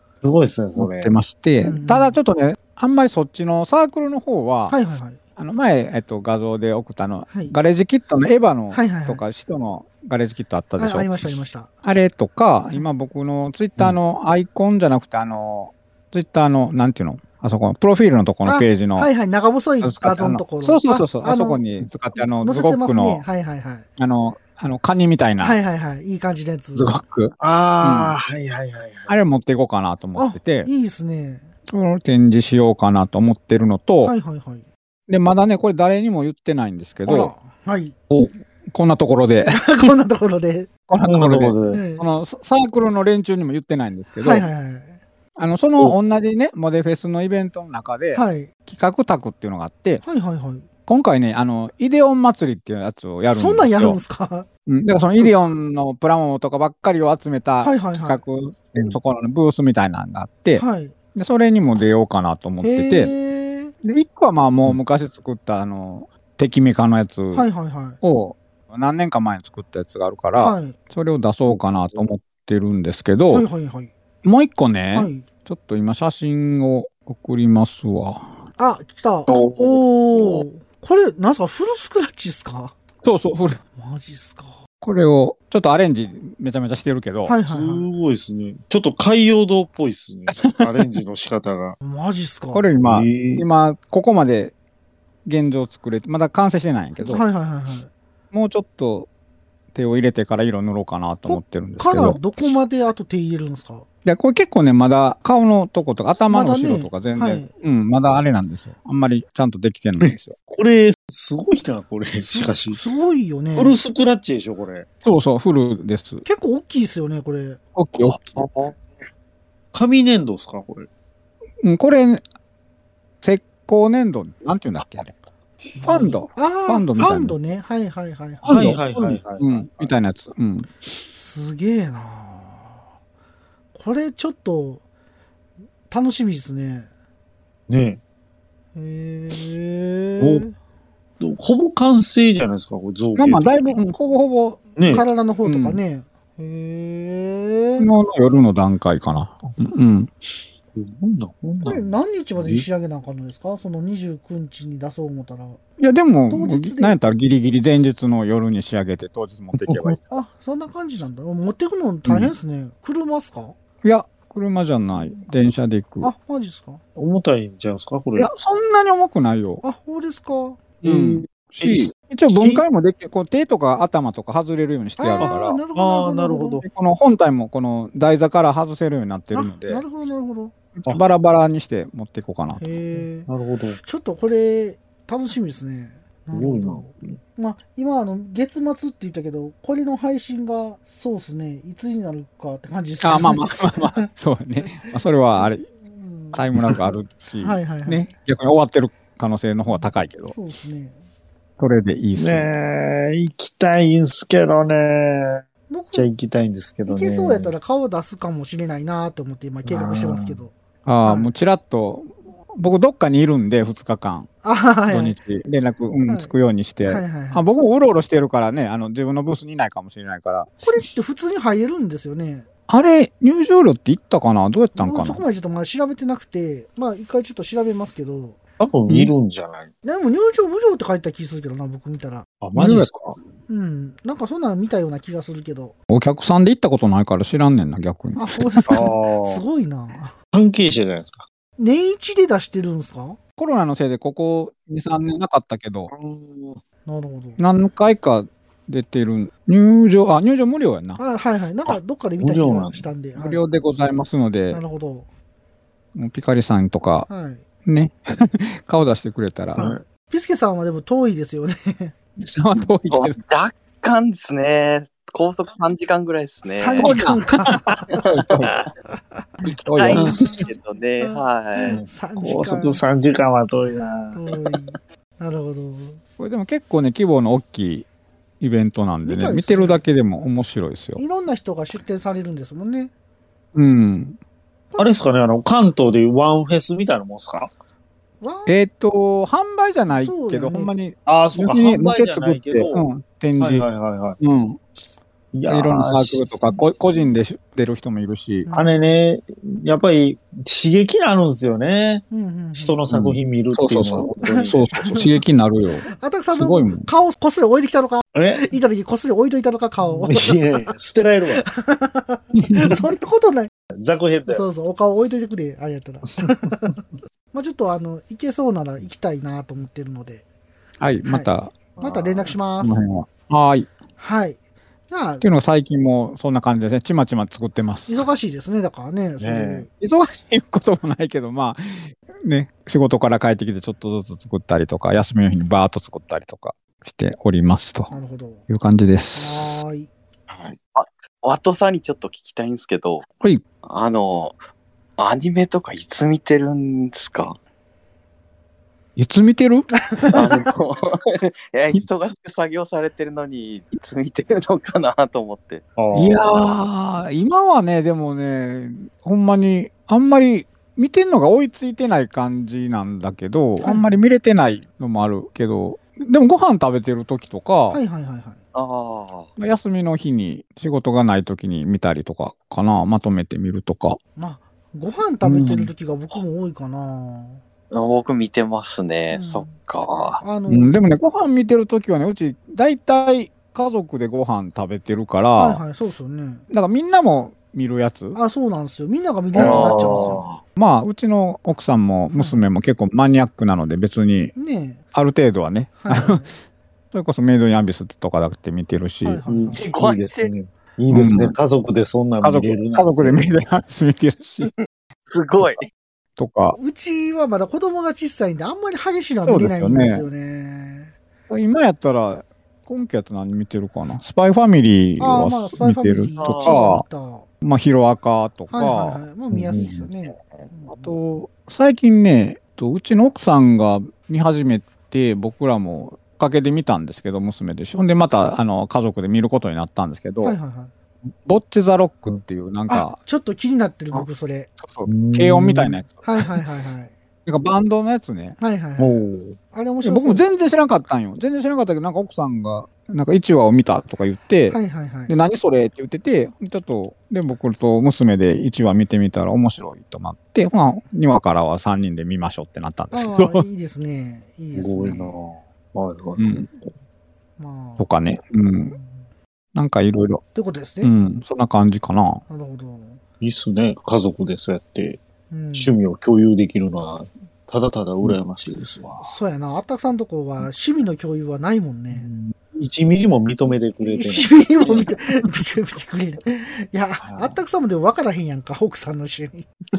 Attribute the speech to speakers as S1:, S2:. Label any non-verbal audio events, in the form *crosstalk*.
S1: ごいですね、そ
S2: 思
S1: れ
S2: って。まして、
S3: うん
S2: ただちょっとね、あんまりそっちのサークルの方は、
S3: はいはいはい。
S2: あの前、えっと、画像で送ったの、
S3: はい
S2: ガレージキットのエヴァ
S3: は
S2: の、
S3: いはいはい。
S2: とか、使徒のガレージキットあったでしょ
S3: あありましたありました。
S2: あれとか、今僕のツイッターのアイコンじゃなくて、あの、ツイッターの、なんていうのあそこ、プロフィールのとこのページの。
S3: はいはい、長細い
S2: 使って
S3: 画像のところ。
S2: そうそうそうそう、
S3: あ
S2: あ
S3: あの
S2: そこに使って、あの、
S3: 載
S2: ズ
S3: せ
S2: ゴ
S3: て
S2: ッ
S3: ま
S2: ク
S3: すね。
S2: の、
S3: はいはいはい。
S2: あの、あの、カニみたい
S3: は
S2: な、
S3: いはいはい。いい感じのやつ
S2: ズ。ゴック。
S1: ああ、はいはいはいはい。
S2: あれ持っていこうかなと思ってて、
S3: いいですね。
S2: それを展示しようかなと思ってるのと、
S3: はいはいはい。
S2: で、まだね、これ誰にも言ってないんですけど、
S3: あらはい。 *laughs*
S2: こんなところで、
S3: こんなところで。
S2: こんなと
S1: こん
S2: *laughs* こ
S1: な
S2: ろ
S1: とこ
S2: で、
S1: ろ
S3: う
S1: で。
S3: ん
S2: そのササークルの連中にも言ってないんですけど、
S3: はいはいはい。
S2: あの、その同じね、モデフェスのイベントの中で、
S3: はい。
S2: 企画卓っていうのがあって、
S3: はいはいはい。
S2: 今回ね、あの、イデオン祭りっていうやつをやるんですよ。
S3: そんなんやるんですか
S2: うんだからそのイデオンのプラモとかばっかりを集めた
S3: はい
S2: 企
S3: はいはい
S2: 画、そこのブースみたいなのがあって、
S3: はい。
S2: で、それにも出ようかなと思って
S3: へ
S2: て、
S3: ー
S2: で、一個はまあもう昔作った、あの、テキメカのやつ
S3: はいはいはい。
S2: を、何年か前に作ったやつがあるから、
S3: はい。
S2: それを出そうかなと思ってるんですけど、
S3: はいはいはい。
S2: もう一個ね、
S3: はい。
S2: ちょっと今写真を送りますわ。
S3: あ、来た。
S4: お
S3: おお。これ、なんすかフルスクラッチっすか
S2: そうそう、これ
S3: マジっすかは
S2: これを、ちょっとアレンジめちゃめちゃしてるけど、
S3: いはい
S1: す
S3: は
S1: ごいですね。ちょっと海洋堂っぽいですね。アレンジの仕方が。
S3: い。マジっすか
S2: これ今、
S1: えー
S2: 今、ここまで現状作れて、まだ完成してないんやけど、
S3: はいはいはいはい。
S2: もうちょっと手を入れてから色塗ろうかなと思ってるんです
S3: か
S2: け
S3: ら
S2: ど、
S3: どこまであと手入れるんですか
S2: でこれ結構ね、まだ顔のとことか頭の
S3: ま
S2: 後
S3: だ
S2: ろ
S3: ね
S2: とか全然、
S3: はい
S2: うん、まだあれなんですよ。あんまりちゃんとできてないんですよ。
S1: これ、すごいな、これ。しかし。
S3: すごいよね
S1: フ。ルスクラッチでしょ、これ。
S2: そうそう、フルです。
S3: 結構大きいですよね、これ。
S2: オッケーオッケー
S4: ー
S1: 紙粘土ですか、これ。
S2: うん、これ、石膏粘土、なんていうんだっけ、あれ。ファンド。
S3: ああ、
S2: ファンドみたいな
S3: ファンドね。はいはいはい。
S2: ファンド
S1: はいはいはいはい
S2: うん、みたいなやつ。うん。
S3: すげえなこれちょっと、楽しみですね。
S1: ね
S3: へえ。
S1: えほぼ完成じゃないですか、これ、造形。
S2: まあまあ、だいぶ、うんほぼほぼ、
S1: ねえ
S3: 体の方とかね。へえ
S2: 昨日。の夜の段階かな。うん。
S1: こんなんこん
S3: こ
S1: な
S3: れ
S1: ん
S3: 何日までに仕上げなあかんのですかその29日に出そう思ったら。
S2: いや、でも、
S3: 当日で
S2: なんやったらギリギリ前日の夜に仕上げて、当日持っていけばいい。
S3: あ、そんな感じなんだ。持ってくの大変ですね。車っすか
S2: いや、車じゃない。電車で行く。
S3: あ、マジっすか
S1: 重たいんちゃうんですか、こ
S2: い
S1: れ
S2: や。、そんなに重くないよ。
S3: あ、そうですか。
S2: うん。し、一応分解もできる。こう手とか頭とか外れるようにしてある
S3: ああー、
S2: か
S3: なるほ
S1: あ
S3: ど。
S1: ーなるほど
S2: ら。でこの本体もこの台座から外せるようになってるの
S3: あ
S2: で
S3: な、るほど、なるほど。
S2: バラバラにして持っていこうかなと。
S3: へえ。
S1: なるほど。す
S3: ちょっとこれ、楽しみですね。なる
S1: ご
S3: ほ
S1: い
S3: ど
S1: な。
S3: まあ、今、あの、月末って言ったけど、これの配信が、そうですね、いつになるかって感じですね
S2: あまあまあまあまあ、そうね。まあ、それはあれ、
S3: うん
S2: タイムラグあるし、
S3: はいはいはい。
S2: ね、逆に終わってる可能性の方が高いけど、
S3: そうですね。
S2: それでいいっすね。
S1: ねえ、行きたいんすけどね。
S3: 僕、
S1: じゃあ行きたいんですけど
S3: い
S1: ね。
S3: けそうやったら顔出すかもしれないなと思って今計画してますけど。
S2: あ
S3: は
S2: あ、
S3: い
S2: もうちらっと、僕どっかにいるんで、2日間、
S3: あはい
S2: 土
S3: はい。
S2: 日、連絡、うん
S3: はい
S2: つくようにして、
S3: はいはいはい
S2: あ僕もうろうろしてるからね、あの、自分のブースにいないかもしれないから、
S3: これって普通に入れるんですよね。
S2: あれ、入場料って行ったかなどうやったん
S3: 僕
S2: か
S3: もそ
S2: な
S3: こまでちょっとまだ調べてなくて、まあ一回ちょっと調べますけど、
S1: 多分見るんじゃない
S3: でも入場無料って書いてた気するけどな、僕見たら。
S1: あ、マジですか
S3: うん。なんかそんなん見たような気がするけど。
S2: お客さんで行ったことないから知らんねんな、逆に。
S3: あ、そうですか。
S1: あ
S3: す
S1: あ。
S3: ごいな。
S1: 関係者じゃないですか。
S3: 年一で出してるんですか
S2: コロナのせいでここ2、3年なかったけど、
S3: なるほど。
S2: 何回か出てるん入場、あ、入場無料やな。
S3: あはいはい。なんかどっかで見た気
S1: 無料なん
S3: が
S1: だ
S3: したんで。はい
S2: 無料でございますので
S3: な、るほど。
S2: もうピカリさんとか
S3: はい。
S2: ね、 *laughs* 顔出してくれたら、
S3: はいピスケさんはでも遠いですよね。
S2: *laughs* 下は遠いけど、
S4: 若干ですね。高速3時間ぐらいですね。
S3: 3時間か。
S4: 行きたいんですけどね。はい。
S3: 3時間。
S1: 高速3時間は遠いな。
S3: 遠い。なるほど。
S2: これでも結構ね、規模の大きいイベントなんで
S3: みた
S2: ね、
S3: いですね
S2: 見てるだけでも面白いですよ。
S3: いろんな人が出店されるんですもんね。
S2: うん。
S1: あれですかね、あの、関東でいうワンフェスみたいなもんですか
S3: わー
S2: えっ、と、販売じゃない
S3: そう
S2: け
S3: だ
S2: ど、
S3: ね
S2: ほんまに、
S1: ああ、そうか、
S2: 別に
S1: 販売じゃないけど。
S2: うん、展
S1: はい
S2: 示、
S1: はいはいはい。
S2: うん。
S1: い
S2: い
S1: や
S2: ろんなサークルとか、こ個人でし出る人もいるし、
S1: あれね、やっぱり刺激になるんですよね。
S3: うんうんうん
S1: 人の作品見るっていうの
S2: う
S1: は
S2: ん
S1: 本当に。
S2: そうそうそう、刺激にな *laughs* るよ。
S3: あたくさん
S2: すごいも
S3: の
S2: ん
S3: 顔をこっそり置いてきたのか、
S1: え *laughs*
S3: いた時こっそり置いといたのか、顔
S2: *laughs*
S3: を。
S1: いやいや捨てられるわ。
S3: そんなことない。
S1: 雑魚編だよ。
S3: そうそう、お顔置いといてくれ、あれやったら。 *laughs* まあちょっとあの、行けそうなら行きたいなと思ってるので、
S2: はい、また、
S3: また連絡しま
S2: こ
S3: す
S2: の。辺は。はーい。っ
S3: はい。じゃあ
S2: て、いうのが最近もそんな感じですね。ちまちま作ってます。
S3: 忙しいですね、だからね。それ
S1: ね
S2: 忙しいこともないけど、まあ、ね、仕事から帰ってきてちょっとずつ作ったりとか、休みの日にバーッと作ったりとかしておりますと
S3: なるほど。
S2: いう感じです。
S3: はーい。
S4: ワトさんにちょっと聞きたいんですけど、
S2: はい。
S4: あの、アニメとかいつ見てるんで
S3: *laughs*
S4: すか
S2: いつ見てる
S4: あの、 *laughs* いや、忙しく作業されてるのに、いつ見てるのかなと思って。
S2: いやー、今はね、でもね、ほんまに、あんまり見てんのが追いついてない感じなんだけど、
S3: い
S2: あんまり見れてないのもあるけど、でもご飯食べてる時とか、
S3: はいはいはいはい。
S4: ああ。
S2: 休みの日に仕事がない時に見たりとかかな、まとめて見るとか。
S3: まあ、ご飯食べてる時が僕も多いかな。
S4: 僕見てますね。
S3: うん
S4: そっか。
S3: あの、
S2: うん、でもね、ご飯見てる時はね、うち大体家族でご飯食べてるから、
S3: はいはい、そうですよね。
S2: だからみんなも見るやつ。
S3: あ、そうなんですよ。みんなが見るやつになっちゃう
S2: まあ、うちの奥さんも娘も結構マニアックなので、別に
S3: んですよ。ねえ。
S2: ある程度はね、
S3: はいはいはい
S2: それこそメイドインアビスとかだって見てるし、
S3: はいはい
S1: うん
S3: はい
S1: いいですね。いいですね。家族でそんな
S2: 家
S1: の見
S2: 族
S1: れるなんて
S2: 家族でメイドインアビス見てる
S3: *laughs*
S2: し、
S4: すごい。
S2: とか、
S3: うちはまだ子供が小さいんで、あんまり激しいのは見れないんですよね。
S2: 今やったら、今期やったら何見てるかな。スパイファミリー
S3: ああ、
S2: は
S3: まあ、スパイ
S2: 見
S3: ファ
S2: て
S3: ミ
S2: る
S3: リー
S2: と
S3: と
S2: か、まあ、ヒロアカとか、
S3: はいはいはい。もう見やすいですよね。うん
S2: あと、最近ね、とうちの奥さんが見始めて、僕らも追っかけで見たんですけど、娘でしょ。ほんで、また、あの、家族で見ることになったんですけど、
S3: はいはいはい。
S2: ボッチ・ザ・ロックっていう、なん
S3: あ
S2: か、、
S3: ちょっと気になってる、僕、それ。
S2: そうそう軽音みたいなやつ。
S3: はいはいはいはい。
S2: なんかバンドのやつね。
S3: はいはい、はい。
S1: も、
S3: あれ面白そう。
S2: 僕も全然知らなかったんよ。全然知らなかったけど、なんか奥さんが、なんか1話を見たとか言って、
S3: はいはいはい
S2: で、。何それって言ってて、ちょっと、で、僕と娘で1話見てみたら面白いとなって、まあ、2話からは3人で見ましょうってなったんですけ
S3: ああ、
S2: ど、
S3: いいですね。いいうですす
S1: ごい
S3: ね
S1: な。。はいは
S2: う
S1: い
S2: ん、
S3: まあ。
S2: とかね、う、
S3: うん
S2: なんかいろいろ、
S3: ということです
S2: う
S3: ね。
S2: ん、そんな感じかな。
S3: なるほど。
S1: いいっすね。家族でそうやって
S3: うん、
S1: 趣味を共有できるのは、ただただ羨ましいですわ。
S3: そうやな。あったくさんとこは趣味の共有はないもんね。
S1: 1ミリも認めてくれてない。
S3: 趣味も見て、見て見てくれない。いや、あったくさんもでも分からへんやんか、奥さんの趣味。